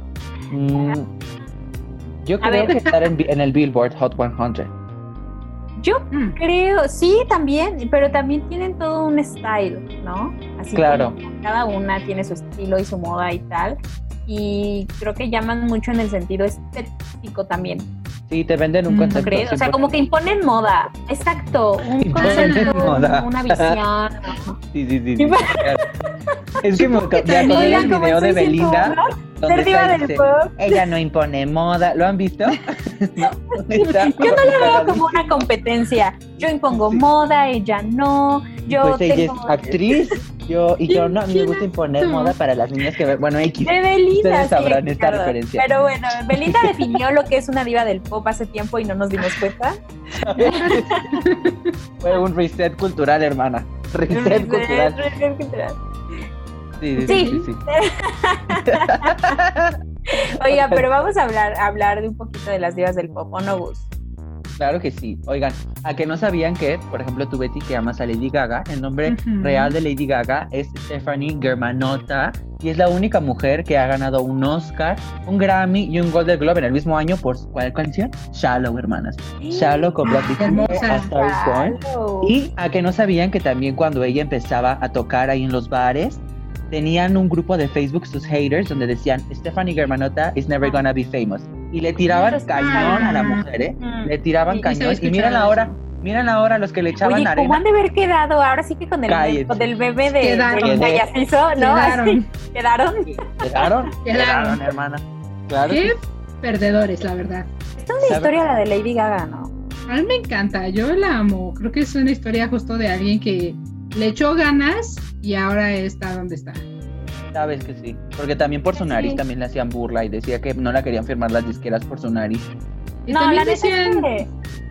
Mm, yo A creo ver. que estar en, en el Billboard Hot 100. Yo Mm. creo, sí, también, pero también tienen todo un style, ¿no? Así Claro. como cada una tiene su estilo y su moda y tal. Y creo que llaman mucho en el sentido estético también, Sí, te venden un Mm, ¿no concepto. crees? O sea, 100%. como que imponen moda. Exacto, un Imponen concepto, moda. una visión. Sí, sí, sí. sí. Es que me, acordé del video de Belinda donde está dice, pop. ella no impone moda. ¿Lo han visto? no. Está Yo no lo veo como una competencia. Yo impongo Sí. moda, ella no. Yo Pues ella es tengo... actriz. Yo, y yo no, a mí me gusta imponer moda para las niñas que. Bueno, X. De Belinda. Ustedes sí, sabrán esta claro. referencia. Pero bueno, Belinda definió lo que es una diva del pop hace tiempo y no nos dimos cuenta. Fue un reset cultural, hermana. Reset cultural. Sí, sí, sí. Sí. sí, sí. Oiga, pero vamos a hablar, a hablar de un poquito de las divas del pop, ¿o no, Gus? Claro que sí. Oigan, a que no sabían que, por ejemplo, tú Betty que amas a Lady Gaga, el nombre real de Lady Gaga es Stephanie Germanotta y es la única mujer que ha ganado un Oscar, un Grammy y un Golden Globe en el mismo año por ¿cuál canción? Shallow, hermanas. Shallow con Black. Y a que no sabían que también cuando ella empezaba a tocar ahí en los bares, tenían un grupo de Facebook, sus haters, donde decían, Stephanie Germanotta is never gonna be famous. Y le tiraban cañón a la mujer, ¿eh? Mm. Le tiraban sí, cañón. Y miran escuchado ahora, miran ahora los que le echaban Oye, ¿cómo arena. han de haber quedado? Ahora sí que con el, Cállate. con el bebé de Quedaron. Belinda ya se hizo, ¿no? Quedaron. ¿Quedaron? Quedaron, Quedaron. quedaron, hermana. Claro. Qué que perdedores, la verdad. Esta es una historia la de Lady Gaga, ¿no? A mí me encanta, yo la amo. Creo que es una historia justo de alguien que le echó ganas y ahora está donde está. Sabes que sí. Porque también por su Sí. nariz también le hacían burla y decía que no la querían firmar las disqueras por su nariz. Y No, también la neta es decían- que-